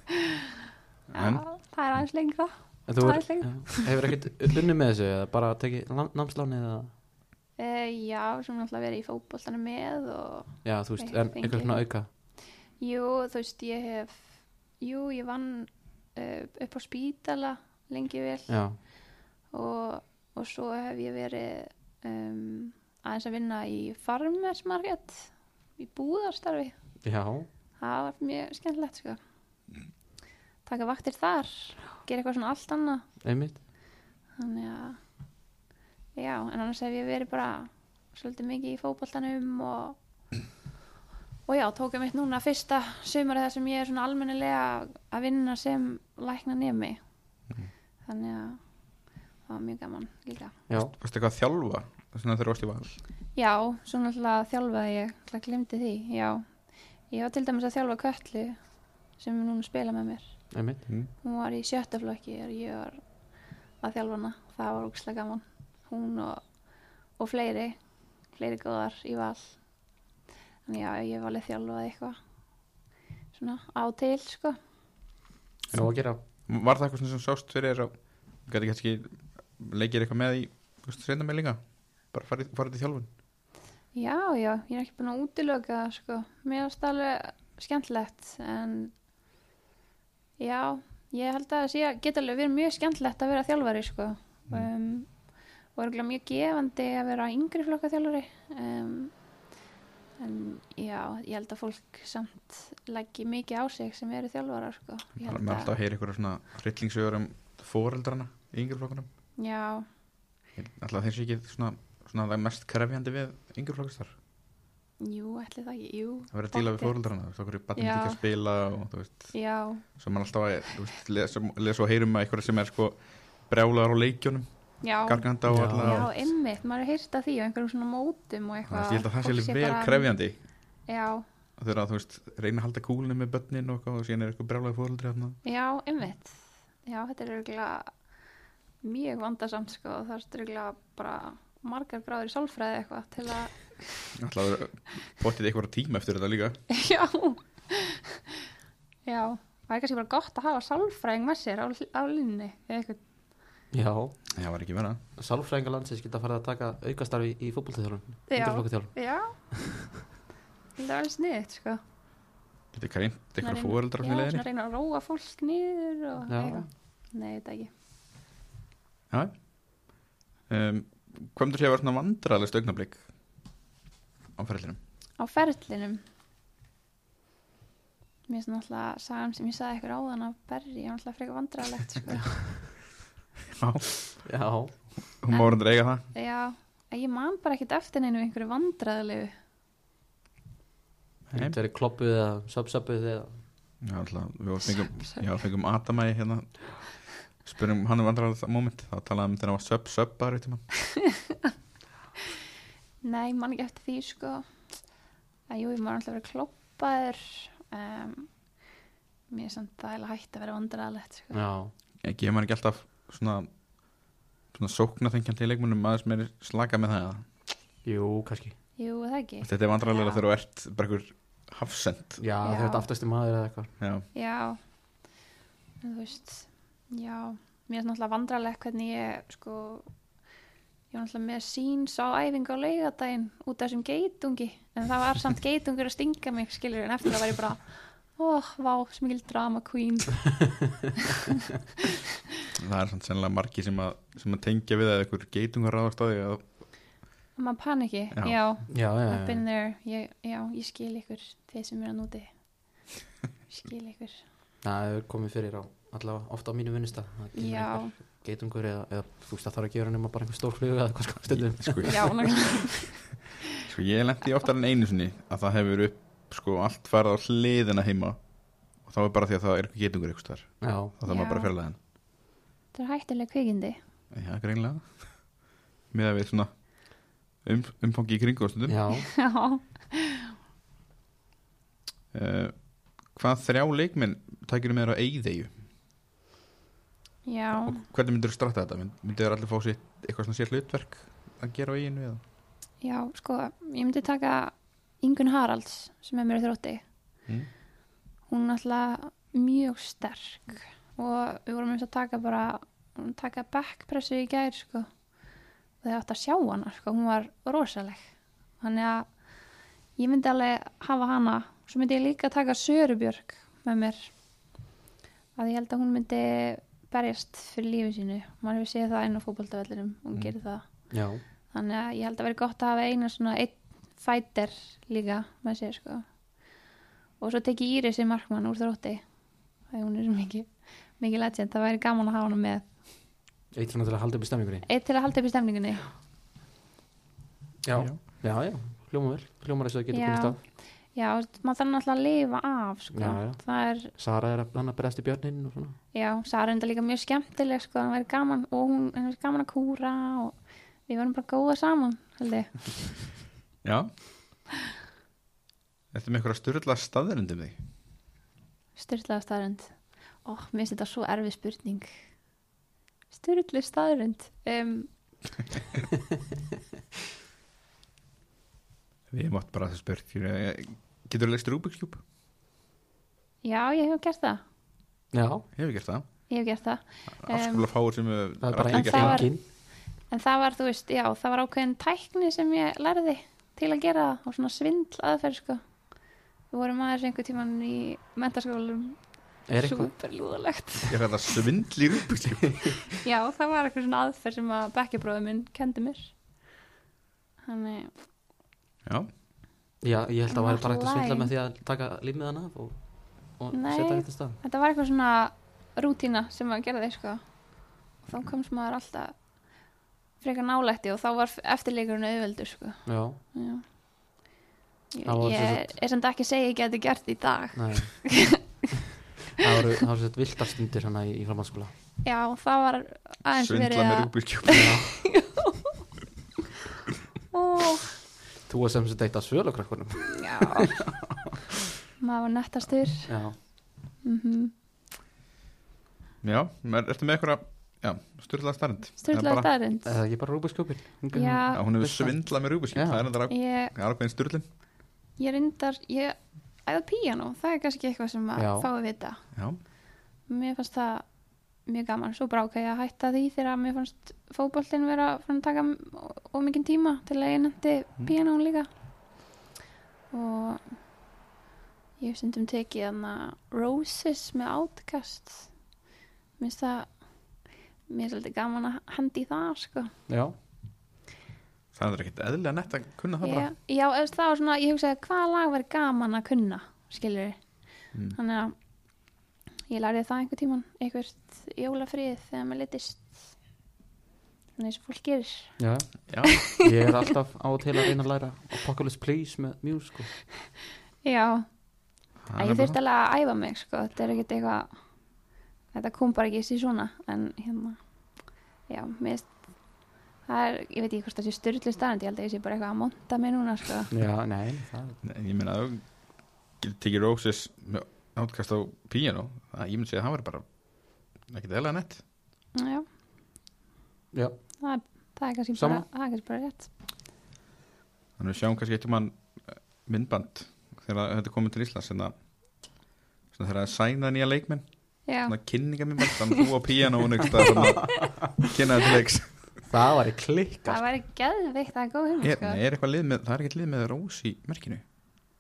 já, En það er aðeins lengra en þú er, Það er já, hefur ekkert unnið með þessu eða bara tekið nám- námslán eða uh, já, sem náttúrulega verið í fótboltana með og Já, þú veist, Nei, en fengið. einhver svona auka Jú, þú veist, ég hef, jú, ég vann uh, upp á spítala lengi vel Já, og, og svo hef ég verið um, aðeins að vinna í farmersmarkett, í búðarstarfi. já, Það var mjög skemmtilegt, sko. Taka vaktir þar, gera eitthvað svona allt annað. einmitt Þannig að, já, en annars hef ég verið bara svolítið mikið í fótboltanum og, og já, tók ég mitt núna fyrsta sömari þar sem ég er svona almennilega að vinna sem lækna nemi. Þannig að það var mjög gaman líka. Já, varstu eitthvað að þjálfa svona þegar þú varst í val Já, svo náttúrulega þjálfaði ég, það glemdi því, já. Ég var til dæmis að þjálfa köllu sem er núna að spila með mér. einmitt Mm. hún var í sjötta flokki og ég var að þjálfa hana það var úkslega gaman hún og, og fleiri fleiri góðar í val þannig já, ég var alveg þjálfað eitthvað svona á til sko Nó að gera Var það eitthvað svona sem sást fyrir þér að gæti kannski leikir eitthvað með í senda með líka? Bara farið, farið til þjálfun? já, já, ég er ekki búin að útiloka það sko mér varst alveg skemmtilegt en já, ég held að það sé að geta alveg verið mjög skemmtilegt að vera þjálfari sko Mm. um, og er mjög gefandi að vera yngri flokka þjálfari um, en já, ég held að fólk samt læggi mikið á sig sem eru þjálfarar sko. Ég held Mér er alltaf að heyra eitthvað svona hryllingsögur um fóreldrana í yngurflokkunum. já, Alltaf þeir sé ekki svona, svona það mest krefjandi við yngurflokkastar. jú, ætli það ekki, jú Það verður að díla við Pottþétt. fóreldrana, þú veist, okkur er batnum Já. ekki að spila og þú veist, já, svo mann alltaf að þú veist, lesa, lesa og heyrum að eitthvað sem er sko brjálaðar á leikjónum, já, garganda og Já. alltaf. já, einmitt, maður er heyrt að því á einhverjum svona mótum Þannig og eitthvað að ég held að það sé Fólk alveg vel bara- krefjandi já, þegar að þú veist, reyna að halda kúlunum með börnin og, eitthvað og síðan er eitthvað brjálaði fóröldri þarna. já, einmitt já, þetta er örgulega mjög vandasamt sko, það er örgulega bara margar gráður í sálfræði eitthvað til að Alltaf að potið eitthvað tíma eftir þetta líka. Já Já, það er kannski bara gott að hafa sálfræðing með sér á, á línni eða eitthvað Já, Það var ekki vera. sálfræðingar landsins geta farið að taka aukastarfi í fótboltaþjálfun Já. Ungarflokkaþjálfun Já Það er alveg sniðið sko Þetta er kænt Svona eitthvað reyna- fóröldrar með Já, svona leðinni. reyna að róa fólk niður og Já. eitthvað Nei, þetta ekki Já. Um, hvað myndur sé að vera svona vandrarlega stögnablik á ferðlinum? Á ferlinum Mér finnst náttúrulega sagan sem ég saði eitthvað áðan af Berri, ég er náttúrulega frekar vandræðalegt sko. Já, Já, hún má reyndar eiga það. Já, en ég man bara ekkert eftir neinu einhverju vandræðalegu Nei. þetta er kloppuð eða subsubbuð eða Já, alltaf, við vorum- fengum, já, fengum Adamæi hérna, spurum hann um vandrarlega moment, þá talaðum við þegar hann var söp, söp bara eitt um hann. Nei, ég man ekki eftir því sko að jú, ég maður alltaf verið kloppaður um, mér er samt það eiginlega hægt að vera vandræðalegt sko. Já, Ekki, ég maður ekki alltaf svona, svona sóknarþengjandi í leikmunum aðeins meiri slaka með það. eða? jú, kannski Jú, er það ekki Þetta er vandrarlega Já. þegar þú ert bara einhver hafsend. Já, Já. þetta aftasti maður eða eitthvað Já, Já, en þú veist já, mér er náttúrulega vandræðalegt hvernig ég sko ég var náttúrulega með síns á æfingu á laugadaginn út af þessum geitungi en það var samt geitungur að stinga mig skilur en eftir það var ég bara óh, vá, sem mikil drama queen það er svona sennilega margi sem að, sem að tengja við að einhver geitungar ráðast á því að maður paniki, Já. já Já, já, I've been já, there, ég, já, ég skil ykkur þeir sem eru að núti skil ykkur, það hefur komið fyrir á allavega ofta á mínu vinnustaf Já. Geitungur eða, eða þú veist að þarf að gera nema bara einhver stór flugu eða eitthvað sko stundum sko, já, nákvæmlega Sko ég lendi oftar en einu sinni að það hefur upp sko allt farið á hliðina heima og þá er bara því að það er eitthvað getungur ykkur þar Já, þá þarf maður Já. bara að fjarlæða hann það er hættilega kvikindi Já, ja, greinlega með að við svona um, umfangi í kringu á stundum já, já, uh, Hvað þrjá leikminn tækir með þér á eigðeyju já og hvernig myndir þú stratta þetta? Mynd- Myndir þú allir fá sér eitthvað svona sér hlutverk að gera á eiginu eða? já, sko, ég myndi taka Ingun Haralds sem er mér í þrótti Mm. hún er alltaf mjög sterk og við vorum eins að taka bara hún taka backpressu í gær sko. og þegar átt að sjá hana sko. hún var rosaleg þannig að ég myndi alveg hafa hana svo myndi ég líka taka Sörubjörg með mér að ég held að hún myndi berjast fyrir lífi sínu maður hefur séð það inn á fótboltavellinum Mm. hún gerir það já, þannig að ég held að vera gott að hafa eina svona einn fæter líka með sér sko og svo teki Íris í markmann úr þrótti það hún er svo mikið mikið legend, það væri gaman að hafa hana með eitt svona til að halda upp í stemningunni eitt til að halda upp í stemningunni Já, já, já, hljóma vel, hljóma þess að geta komist á já, maður þarf náttúrulega að lifa af sko. Já, já. það er, Sara er að hann að berjast í björnin og svona já, Sara er enda líka mjög skemmtileg sko, það væri gaman og hún, henni væri gaman að kúra og við varum bara góða saman held ég, Já Þetta með eitthvað að styrla staðurindum um þig styrlaða staðrend Ó, mér finnst þetta svo erfið spurning. Sturlu staðrönd. Um, Við mátt bara að það spurt Getur þú leist Rubik's Cube? já, ég hef gert það. Já, Ég hef gert það Ég hef gert það. Afskaplega fáur sem hefur- það er bara allir En gert það það. var- engin En það var, þú veist, já, það var ákveðin tækni sem ég lærði til að gera það og svona svindl aðferð, sko. Við vorum aðeins einhver tíman í mentaskólum, Er eitthvað superlúðalegt. Er þetta svindl í Rubik's Cube? Já, það var eitthvað svona aðferð sem að bekkjabróður minn kendi mér. Þannig, Já, Já, ég held að það væri bara hægt að svindla Online. með því að taka límið hana af og, og Nei. setja þetta stað þetta var eitthvað svona rútína sem maður gerði, sko. Og þá komst maður alltaf frekar nálætti og þá var eftirleikurinn auðveldur, sko. Já, Já. Það Ég, var sem ég er samt ekki að segja að ég geti gert í dag. nei Það voru, það voru sett viltar stundir hana í, í framhaldsskóla Já, það var aðeins verið svindla með að... Rubik's Cube Ó, Þú var sem sett eitt að svölu krakkunum já. maður var nettastur. Já, Mm Já, menn, ertu með eitthvað Já, styrlaða starrend Sturlaði staðrind. eða ekki Eh, bara rúbuskjópin Já, Já, hún hefur svindlað með Rubik's Cube Já. Það er þetta rák- ég... það er ákveðin styrlin Ég reyndar, ég æða píanó, það er kannski eitthvað sem að Já. fái við þetta. Já, Mér fannst það mjög gaman, svo bráka ég að hætta því þegar mér fannst fótboltin vera fann að taka ómikinn tíma til að ég nefndi Mm. píanón líka. Og ég hef stundum tekið hana Roses með Outcast. Mér finnst það, mér er svolítið gaman að hendi í það, sko. Já, það er þetta ekkert eðlilega nett að kunna það bara Já, já eða það var svona, ég hugsaði hvaða lag væri gaman að kunna, skilur Mm. Þannig að ég lærði það einhver tíman, einhvert jólafrið þegar maður litist. Þannig eins og fólk gerir. já Já, Ég er alltaf á og til að reyna að læra Apocalypse Please með Muse sko. Já, það er að ég nefnilega- þurfti alveg að æfa mig, sko. Þetta er ekkert eitthvað, þetta kom bara ekki í sig svona, en hérna, já, mér finnst, það er, ég veit ekki hvort það sé styrlu staðandi, ég held að ég sé bara eitthvað að monta mig núna, sko. Já, nei, það er Nei, ég meina, ef þú getur tekið Roses með átkast á piano, það ég myndi segja að það var bara ekkert eðlega nett. Já, Já, það er kannski bara, Sammála. það er kannski bara rétt. Þannig við sjáum kannski eitt um hann myndband þegar þetta er komið til Íslands, en það svona þegar það er sæna nýja leikmenn, Já. svona kynningamyndband, þannig þú á piano og neitt að svona kynna þetta leiks. það var í klikka Það væri geðveikt, það er góð hugmynd, Er, sko. nei, er eitthvað lið með, það er ekkert lið með Rós í merkinu.